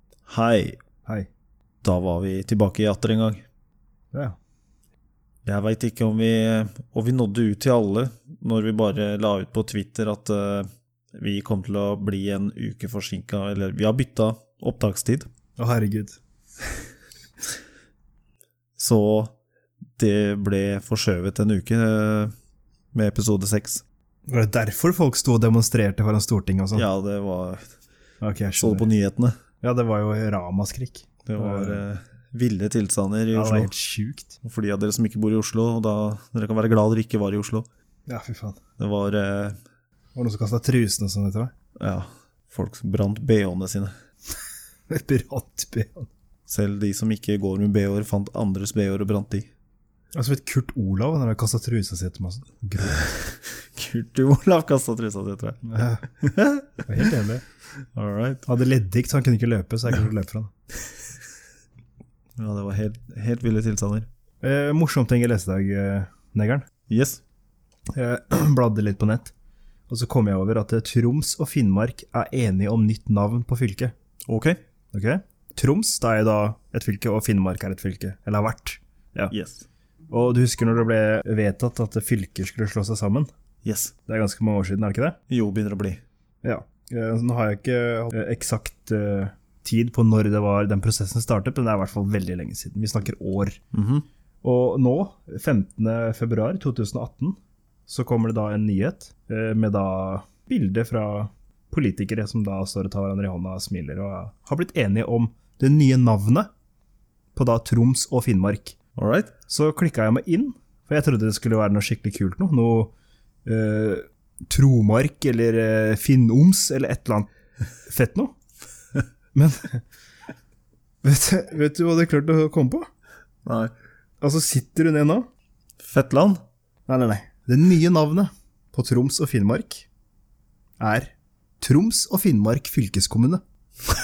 Hei. Hei. Da var vi tilbake i atter en gang. Ja. Jeg veit ikke om vi Og vi nådde ut til alle når vi bare la ut på Twitter at eh, vi kom til å bli en uke forsinka, eller vi har bytta opptakstid. Å, herregud. Så det ble forskjøvet en uke eh, med episode seks. Var det derfor folk sto og demonstrerte foran Stortinget og sånn? Ja, det var Ok, Så det jeg skjønner. på nyhetene. Ja, det var jo ramaskrik. Det var eh, ville tilstander i Ja, det var Oslo. helt sjukt. Og for de av dere som ikke bor i Oslo, og da dere kan være glad dere ikke var i Oslo. Ja, fy faen. Det var eh, Var det noen som kasta trusene og sånn etter meg? ja, folk som brant bh-ene sine. Piratben. Selv de som ikke går med bh-er, fant andres bh-er og brant de. Altså, vet Kurt Olav når han kasta trusa si etter meg og sånn. Gråt. Kurt Olav kasta trusa si, tror jeg. Ja. Jeg var Helt enig. All right. Han hadde leddgikt, så han kunne ikke løpe, så jeg kunne ikke løpe fra han. Ja, det var helt, helt ville tilstander. Eh, morsom ting jeg leste i dag, eh, Negeren. Yes. Jeg bladde litt på nett, og så kom jeg over at eh, Troms og Finnmark er enige om nytt navn på fylket. Ok. Ok? Troms det er jo da et fylke, og Finnmark er et fylke. Eller har vært. Yes. Og du husker når det ble vedtatt at fylker skulle slå seg sammen? Yes. Det er ganske mange år siden, er det ikke det? Jo, begynner å bli. Ja. Eh, Nå har jeg ikke eh, eksakt eh, tid på når det var den prosessen startet, men det er i hvert fall veldig lenge siden. Vi snakker år. Mhm. Og nå, 15. februar 2018, så kommer det da en nyhet eh, med da bilder fra politikere som da står og tar hverandre i hånda og smiler, og har blitt enige om det nye navnet på da Troms og Finnmark. All right. Så klikka jeg meg inn, for jeg trodde det skulle være noe skikkelig kult noe. Noe eh, Tromark eller eh, Finnoms eller et eller annet fett noe. Men vet, du- vet du hva du klarte å komme på? Nei. Altså, sitter du ned nå? Fettland? Nei, nei, nei. Det nye navnet på Troms og Finnmark er Troms og Finnmark fylkeskommune.